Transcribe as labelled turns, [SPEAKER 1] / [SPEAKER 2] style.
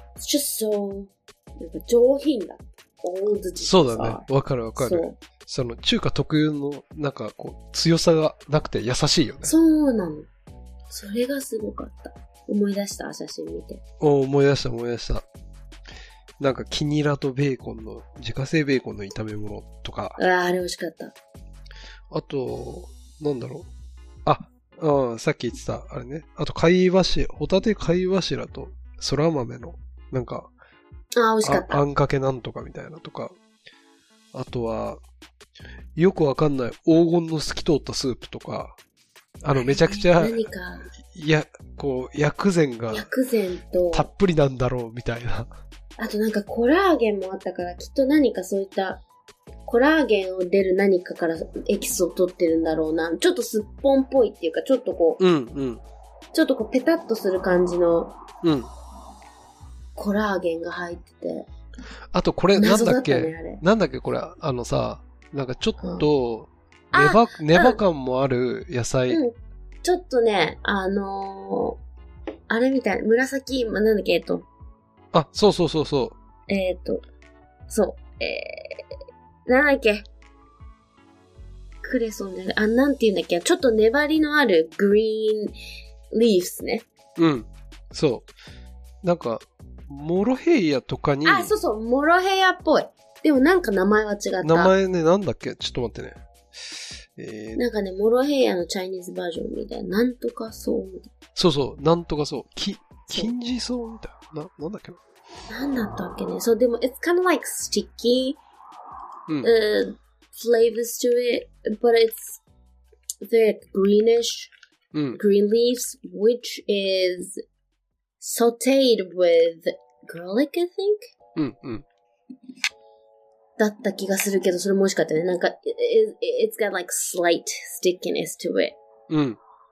[SPEAKER 1] it's just so 上品だ all the
[SPEAKER 2] そうだ
[SPEAKER 1] are.
[SPEAKER 2] ね。わかるわかる。その、中華特有の、なんかこう、強さがなくて優しいよね。
[SPEAKER 1] そうそうなのそれがすごかった思い出した写真見てうん
[SPEAKER 2] お思い出した思い出した。なんか、キニラとベーコンの、自家製ベーコンの炒め物とか、あと、なんだろう。あ、うん、さっき言ってた、あれね。あと、貝柱、ホタテ貝柱と、そら豆の、なんか、ああんかけなんとかみたいなとか、あとは、よくわかんない黄金の透き通ったスープとか、あの、めちゃくちゃ、いや、こう、薬膳がたっぷりなんだろうみたいな。
[SPEAKER 1] あとなんかコラーゲンもあったから、きっと何かそういった、コラーゲンを出る何かからエキスを取ってるんだろうな。ちょっとすっぽんっぽいっていうか、ちょっとこ
[SPEAKER 2] うん、うん、
[SPEAKER 1] う、ちょっとこうペタッとする感じの
[SPEAKER 2] うん。
[SPEAKER 1] コラーゲンが入ってて。
[SPEAKER 2] あと、これ、なん
[SPEAKER 1] 謎
[SPEAKER 2] だ
[SPEAKER 1] だ
[SPEAKER 2] っ
[SPEAKER 1] った
[SPEAKER 2] け、
[SPEAKER 1] ね、あれ。
[SPEAKER 2] なんだっけ、これ、あのさ、なんかちょっと、
[SPEAKER 1] うん
[SPEAKER 2] ネバ、ネバ感もある野菜。
[SPEAKER 1] うん。ちょっとね、あのー、あれみたいな、紫、まなんだっけ、えっと、
[SPEAKER 2] あ、そうそうそうそ
[SPEAKER 1] えっと、そう、えー、なんだっけ。クレソンじゃない、あ、なんて言うんだっけ。ちょっと粘りのあるグリーンリーフスね。
[SPEAKER 2] う。うん。そう。なんか、モロヘイヤとかに、
[SPEAKER 1] あ、そうそう、モロヘイヤっぽい。でもなんか名前は違った。
[SPEAKER 2] 名前ね、なんだっけちょっと待ってね。えー、
[SPEAKER 1] なんかね、モロヘイヤのチャイニーズバージョンみたいな。なんとかそう。
[SPEAKER 2] そうそう、なんとかそう。き、金地草みたいな。な、なんだっけ
[SPEAKER 1] な
[SPEAKER 2] な
[SPEAKER 1] んだったっけね。そう、でも、it's kind of like sticky、
[SPEAKER 2] うん
[SPEAKER 1] uh, flavors to it, but it's very greenish,
[SPEAKER 2] うん。
[SPEAKER 1] green leaves, which is sauteed with garlic, I think?
[SPEAKER 2] うん、うん。
[SPEAKER 1] だった気がするけど、それも美味しかったね。なんか、it- it- it's got like slight stickiness to it.
[SPEAKER 2] うん。